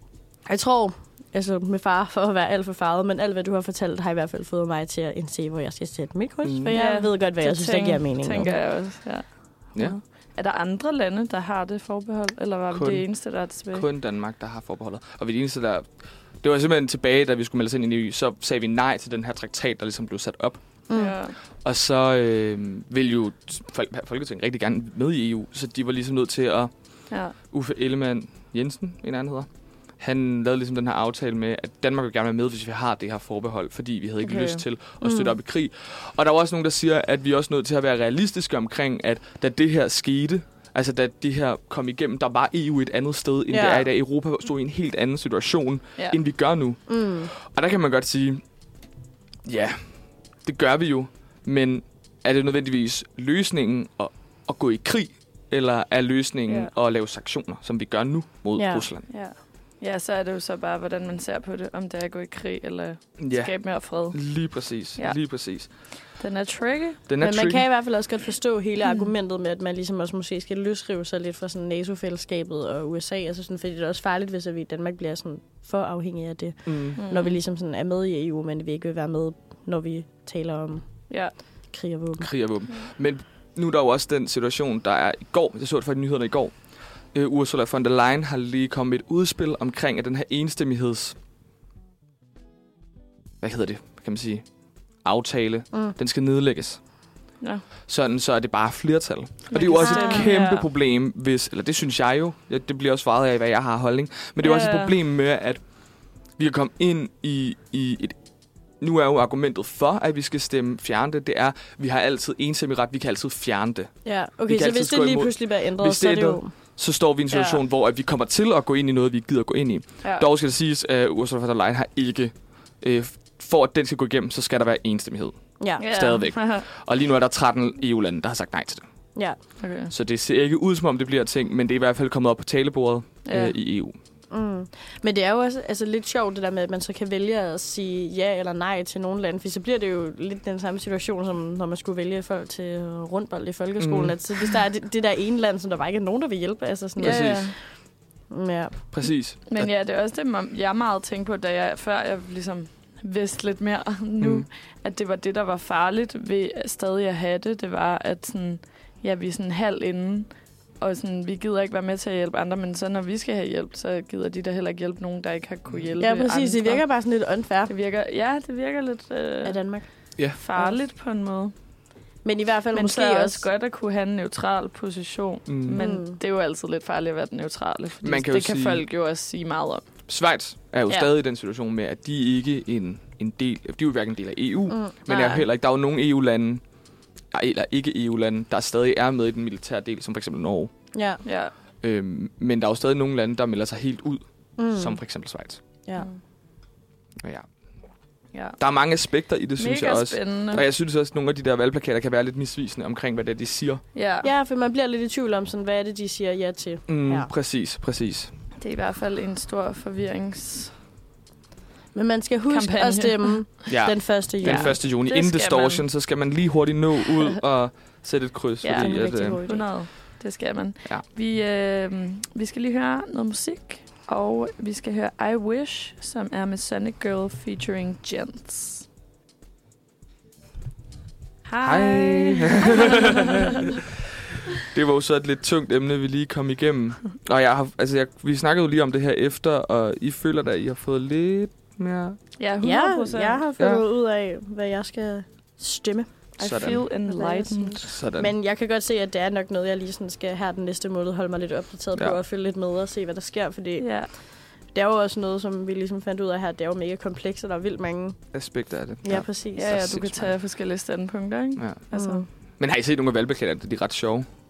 jeg tror, altså med far for at være alt for farvet, men alt hvad du har fortalt, har i hvert fald fået mig til at indse, hvor jeg skal sætte mit kryds. Mm. Mm. For jeg Ja, ved godt, hvad jeg Det synes, der giver mening. nu. Tænker jeg også, ja. Mm. Ja. Er der andre lande, der har det forbehold, eller var vi Kun- det eneste, der er tilbage? Kun Danmark, der har forbeholdet. Og vi er de eneste, der... Det var simpelthen tilbage, da vi skulle melde os ind i EU, så sagde vi nej til den her traktat, der ligesom blev sat op. Mm. Ja. Og så øh, ville jo fol- Folketinget rigtig gerne med i EU, så de var ligesom nødt til at... ja. Uffe Ellemann Jensen, en anden hedder, han lavede ligesom den her aftale med, at Danmark vil gerne være med, hvis vi har det her forbehold, fordi vi havde ikke Okay. okay. lyst til at støtte Mm. mm. op i krig. Og der var også nogen, der siger, at vi er også nødt til at være realistiske omkring, at da det her skete, altså da det her kom igennem, der var EU et andet sted, end ja. Ja. det er i dag. Europa stod i en helt anden situation, ja. end vi gør nu. Mm. Og der kan man godt sige, ja, det gør vi jo, men er det nødvendigvis løsningen at, at gå i krig, eller er løsningen ja. at lave sanktioner, som vi gør nu mod Ja. ja. Rusland? ja. Ja, så er det jo så bare, hvordan man ser på det. Om det er at gå i krig, eller ja. Ja, skabe mere fred. lige præcis. Ja. Ja. Lige præcis. Den er tricky. Den er Men man tricky. kan i hvert fald også godt forstå hele Mm. argumentet med, at man ligesom også måske skal løsrive sig lidt fra sådan NATO-fællesskabet og USA, altså sådan, fordi det er også farligt, hvis vi i Danmark bliver sådan for afhængige af det, Mm. mm. når vi ligesom sådan er med i EU, men vi ikke vil være med, når vi taler om Ja. krig og våben. Krig og våben. Mm. Men nu er der jo også den situation, der er i går. Jeg så det fra nyhederne i går. Øh, Ursula von der Leyen har lige kommet med et udspil omkring, at den her enstemmigheds... Hvad hedder det, kan man sige? Aftale. Mm. Den skal nedlægges. ja. sådan så er det bare flertal. Og det Man er jo kan også et stemme, kæmpe ja. problem, hvis, eller det synes jeg jo, Ja, det bliver også svaret af, hvad jeg har af holdning, men det er jo også Ja, et ja. problem med, at vi kan komme ind i, i et nu er jo argumentet for, at vi skal stemme fjerne det, det er, vi har altid enstemmig ret, vi kan altid fjerne det. Ja, Vi okay, kan så altid hvis gå det lige imod- pludselig bliver ændret, Hvis så er det det er jo... Så står vi i en Ja. situation, ja. hvor at vi kommer til at gå ind i noget, vi ikke gider gå ind i. ja. Dog skal det siges, at øh, Ursula von der Leyen har ikke, øh, for at den skal gå igennem, så skal der være enstemmighed. Ja, ja. stadigvæk. Og lige nu er der 13 EU-lande, der har sagt nej til det. ja. okay. Så det ser ikke ud, som om det bliver ting, men det er i hvert fald kommet op på talebordet Ja. ja. øh, i EU. Mm. Men det er jo også altså, lidt sjovt, det der med, at man så kan vælge at sige ja eller nej til nogle lande, for så bliver det jo lidt den samme situation, som når man skulle vælge folk til rundbold i folkeskolen. Mm. Mm. At, så hvis der er det, det der ene land, som der bare ikke er nogen, der vil hjælpe, altså sådan Ja, ja. Præcis. Ja. Præcis. Men Men, ja, det er også det, man- jeg meget tænkte på, da jeg, før jeg ligesom vidste lidt mere nu, mm. Mm. at det var det, der var farligt ved stadig at have det. Det var, at sådan, ja, vi er sådan halv inden, og sådan, vi gider ikke være med til at hjælpe andre, men så når vi skal have hjælp, så gider de da heller ikke hjælpe nogen, der ikke har kunne hjælpe Mm. ja, præcis. Andre. Det virker bare sådan lidt unfair Det virker, ja, det virker lidt af øh, Danmark. farligt på en måde. Men i hvert fald Men måske så er det også... også godt at kunne have en neutral position. Mm. Men Mm. det er jo altid lidt farligt at være den neutrale, fordi Man kan jo det kan sige- folk jo også sige meget om. Schweiz er jo Ja. ja. stadig i den situation med, at de ikke en, en del, de er jo hverken en del af EU, mm. Mm. men er jo nej. heller ikke, der er jo nogle EU-lande, ej, eller ikke EU-lande, der stadig er med i den militære del, som for eksempel Norge. Ja. Ja. Øhm, men der er jo stadig nogle lande, der melder sig helt ud, Mm. mm. som for eksempel Schweiz. ja. Og Ja. ja. Der er mange aspekter i det, synes Mega jeg også. spændende. Og jeg synes også, at nogle af de der valgplakater kan være lidt misvisende omkring, hvad det er, de siger. Ja, ja, Ja, for man bliver lidt i tvivl om, sådan, hvad er det, de siger ja til. Mm, Ja. ja. Præcis, præcis. det er i hvert fald en stor forvirrings... Men man skal huske Kampagne. at stemme Ja. den første juli. den Ja. 1. juni. Det Inden skal distortion, man. man. så skal man lige hurtigt nå ud og sætte et kryds. Ja, Ja, det fordi, er en at, rigtig øh, god idé. 100. Det skal man. Ja. Vi, øh, vi skal lige høre noget musik, og vi skal høre I Wish, som er med Sonic Girl featuring Gents. Hej. Hej. det var jo så et lidt tungt emne, vi lige kom igennem. Og jeg har, altså jeg, vi snakkede jo lige om det her efter, og I føler da, at I har fået lidt mere... ja, 100 Ja, procent. jeg har fundet ud af, hvad jeg skal stemme. I Sådan. feel enlightened. Sådan. Men jeg kan godt se, at det er nok noget, jeg lige sådan skal her den næste måned holde mig lidt opdateret ja. Ja. på og følge lidt med og se, hvad der sker. Fordi ja. Ja, det er jo også noget, som vi ligesom fandt ud af her. Det er jo mega komplekst, og der er vildt mange. Aspekter af det. Ja, ja. præcis. ja, ja du kan sindssygt. tage forskellige standpunkter, ikke? ja. Altså, Mm. Men har I set nogle af valgplakaterne? De er ret sjove.